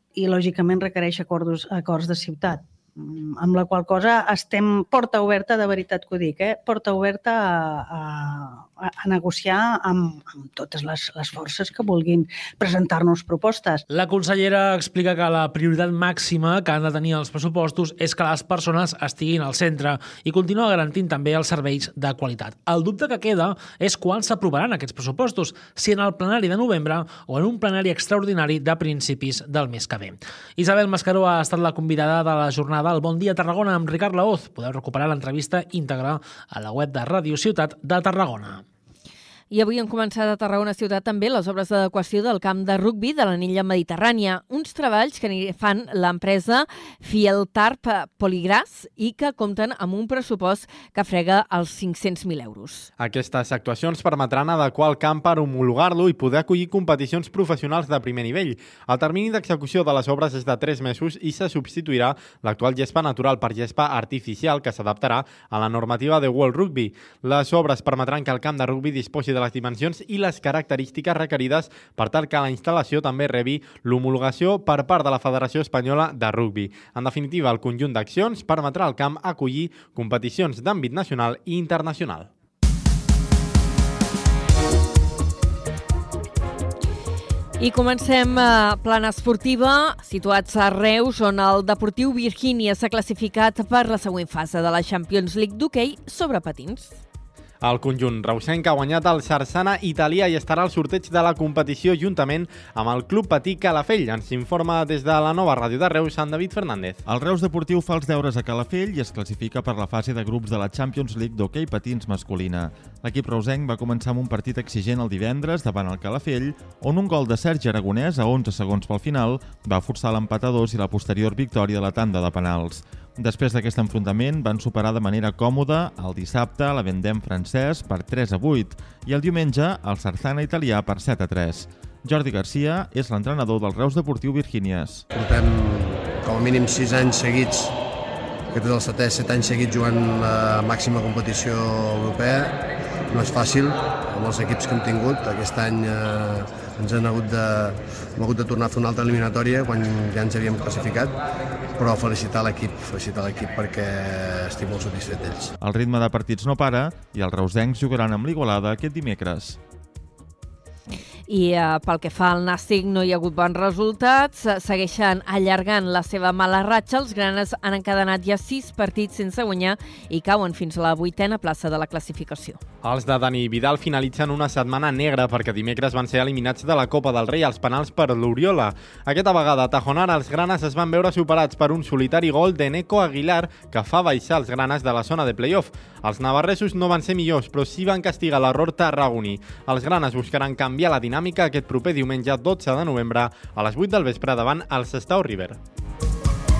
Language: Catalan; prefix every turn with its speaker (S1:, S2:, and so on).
S1: i, lògicament, requereix acords, acords de ciutat amb la qual cosa estem porta oberta, de veritat que ho dic, eh? porta oberta a, a, a negociar amb, amb totes les, les forces que vulguin presentar-nos propostes.
S2: La consellera explica que la prioritat màxima que han de tenir els pressupostos és que les persones estiguin al centre i continua garantint també els serveis de qualitat. El dubte que queda és quan s'aprovaran aquests pressupostos, si en el plenari de novembre o en un plenari extraordinari de principis del mes que ve. Isabel Mascaró ha estat la convidada de la jornada al Bon Dia Tarragona amb Ricard Laoz. Podeu recuperar l'entrevista íntegra a la web de Ràdio Ciutat de Tarragona.
S3: I avui han començat a Tarragona Ciutat també les obres d'adequació del camp de rugbi de l'anilla mediterrània, uns treballs que fan l'empresa Fieltarp Poligras i que compten amb un pressupost que frega els 500.000 euros.
S4: Aquestes actuacions permetran adequar el camp per homologar-lo i poder acollir competicions professionals de primer nivell. El termini d'execució de les obres és de 3 mesos i se substituirà l'actual gespa natural per gespa artificial que s'adaptarà a la normativa de World Rugby. Les obres permetran que el camp de rugby disposi de de les dimensions i les característiques requerides per tal que la instal·lació també rebi l'homologació per part de la Federació Espanyola de Rugby. En definitiva, el conjunt d'accions permetrà al camp acollir competicions d'àmbit nacional i internacional.
S3: I comencem a plana esportiva, situats a Reus, on el Deportiu Virgínia s'ha classificat per la següent fase de la Champions League d'hoquei sobre patins.
S4: El conjunt reusenc ha guanyat el Sarsana italià i estarà al sorteig de la competició juntament amb el Club Patí Calafell. Ens informa des de la nova ràdio de Reus, Sant David Fernández.
S5: El Reus Deportiu fa els deures a Calafell i es classifica per la fase de grups de la Champions League d'hoquei patins masculina. L'equip reusenc va començar amb un partit exigent el divendres davant el Calafell, on un gol de Sergi Aragonès a 11 segons pel final va forçar l'empat a dos i la posterior victòria de la tanda de penals. Després d'aquest enfrontament van superar de manera còmoda el dissabte la Vendem francès per 3 a 8 i el diumenge el Sarzana italià per 7 a 3. Jordi Garcia és l'entrenador del Reus Deportiu Virgínies.
S6: Portem com a mínim 6 anys seguits, aquest és el setè, 7 anys seguits jugant la màxima competició europea. No és fàcil, amb els equips que hem tingut. Aquest any eh, ens han hagut de, hem hagut de tornar a fer una altra eliminatòria quan ja ens havíem classificat però felicitar l'equip, felicitar l'equip perquè estic molt satisfet d'ells.
S5: El ritme de partits no para i els reusencs jugaran amb l'Igualada aquest dimecres.
S3: I eh, pel que fa al Nàstic no hi ha hagut bons resultats, segueixen allargant la seva mala ratxa, els granes han encadenat ja sis partits sense guanyar i cauen fins a la vuitena plaça de la classificació.
S4: Els de Dani Vidal finalitzen una setmana negra perquè dimecres van ser eliminats de la Copa del Rei als penals per l'Oriola. Aquesta vegada a Tajonar els granes es van veure superats per un solitari gol de Neco Aguilar que fa baixar els granes de la zona de playoff. Els navarresos no van ser millors, però sí van castigar l'error tarragoní. Els granes buscaran canviar la dinàmica aquest proper diumenge 12 de novembre a les 8 del vespre davant el Sestau River.